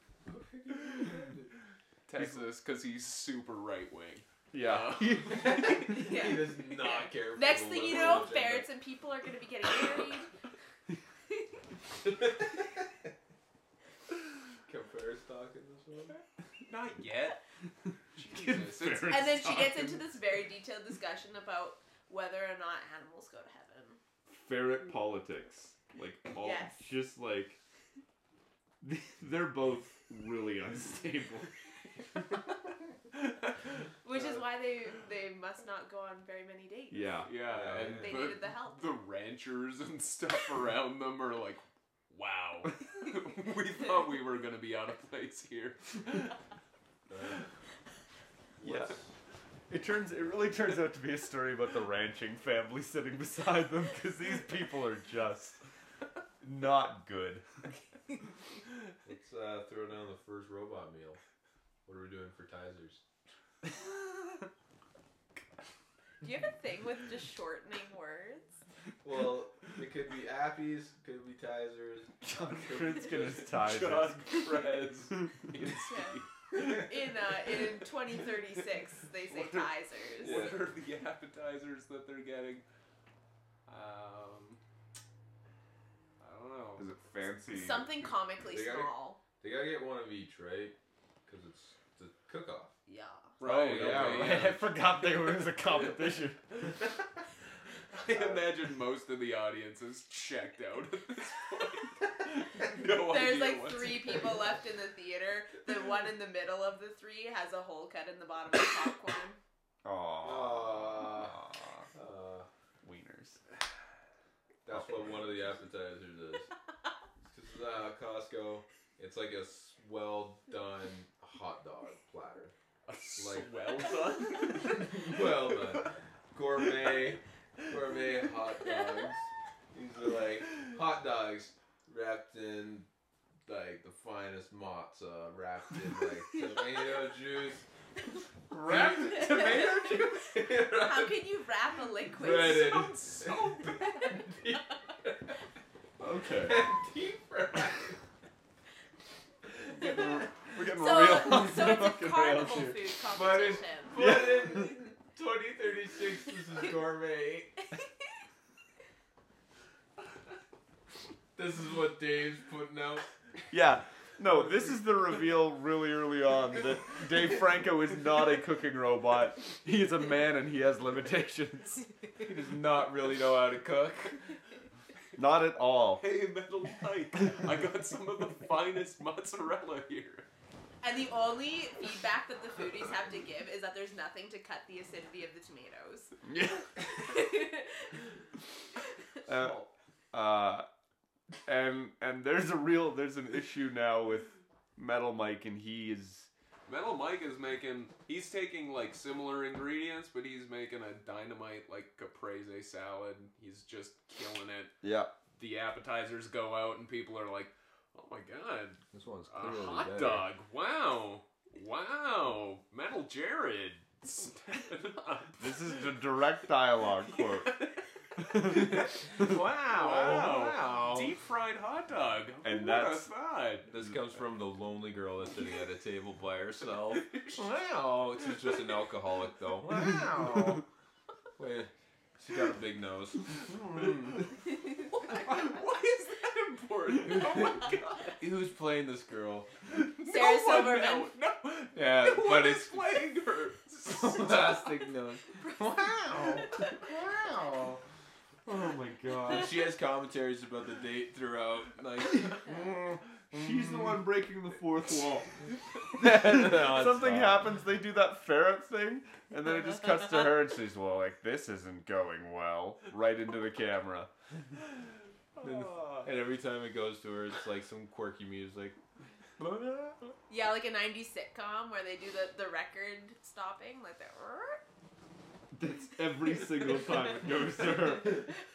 Texas, because he's super right wing. Yeah. he does Yeah. not care. For Next the thing you liberal know, agenda. ferrets and people are going to be getting married. Can Ferris talk in this one? Not yet. Jesus, it's- Ferrets and then she gets talking. into this very detailed discussion about whether or not animals go to heaven. ferret politics. Like all Yes. just like they're both really unstable. Which is why they they must not go on very many dates. Yeah. Yeah, and They the, needed the help. the ranchers and stuff around them are like, wow, we thought we were gonna be out of place here. Yeah. It turns it really turns out to be a story about the ranching family sitting beside them because these people are just not good. Let's uh, throw down the first robot meal. What are we doing for Tizers? Do you have a thing with just shortening words? Well, it could be appies, could be tizers. John could be Fritz gonna just- tie John this. Krez. In uh, in 2036, they say What are- Kaiser's. Yeah. What are the appetizers that they're getting? Um, I don't know. Is it fancy? Something comically They got it? small. They gotta get one of each, right? Because it's the cook off. Yeah. Right, Oh, yeah, okay, right. yeah. I forgot there was a competition. I imagine most of the audience is checked out at this point. No There's idea like what's- three people left in the theater. The one in the middle of the three has a hole cut in the bottom of the popcorn. Aww. Uh, Wieners. that's what one of the appetizers is. This is uh, Costco. It's like a s- well done hot dog platter. like- well done. Well uh, done. Gourmet, gourmet hot dogs. These are like hot dogs wrapped in like the finest matzah, wrapped in like tomato juice. Wrapped in tomato juice? How can you wrap a liquid? Breaded. so- so bad? Okay. deep fried. We're getting- we're getting so, real. so it's a fucking real carnival here. food But competition. it's- Yeah. But in 2036, this is gourmet. This is what Dave's putting out. Yeah. No, this is the reveal really early on that Dave Franco is not a cooking robot. He is a man and he has limitations. He does not really know how to cook. Not at all. hey, Metal Mike, I got some of the finest mozzarella here. And the only feedback that the foodies have to give is that there's nothing to cut the acidity of the tomatoes. Yeah. Uh, Oh, uh, and and there's a real there's an issue now with Metal Mike and he is Metal Mike is making. He's taking like similar ingredients, but he's making a dynamite like caprese salad. He's just killing it. yeah The appetizers go out, and people are like, "Oh my god, This one's a hot dog! Wow, wow, Metal Jared." Stand up. this is the direct dialogue quote wow, wow, Wow. deep fried hot dog. And what that's- a thought. This comes from the lonely girl that's sitting at a table by herself. Wow. She's just an alcoholic, though. Hmm. Wow. Wait, she got a big nose. Hmm. Why is that important? Oh my god. Who's playing this girl? Sarah no one, Silverman. No, no, yeah no one but is it's playing her. Plastic nose. Wow. wow oh my god Uh, She has commentaries about the date throughout. Like, she's the one breaking the fourth wall it's something not. happens they do that ferret thing and then it just cuts to her and she's well like this isn't going well right into the camera and every time it goes to her, it's like some quirky music. Yeah, like a 90s sitcom where they do the, the record stopping, like the. that's every single time it goes to her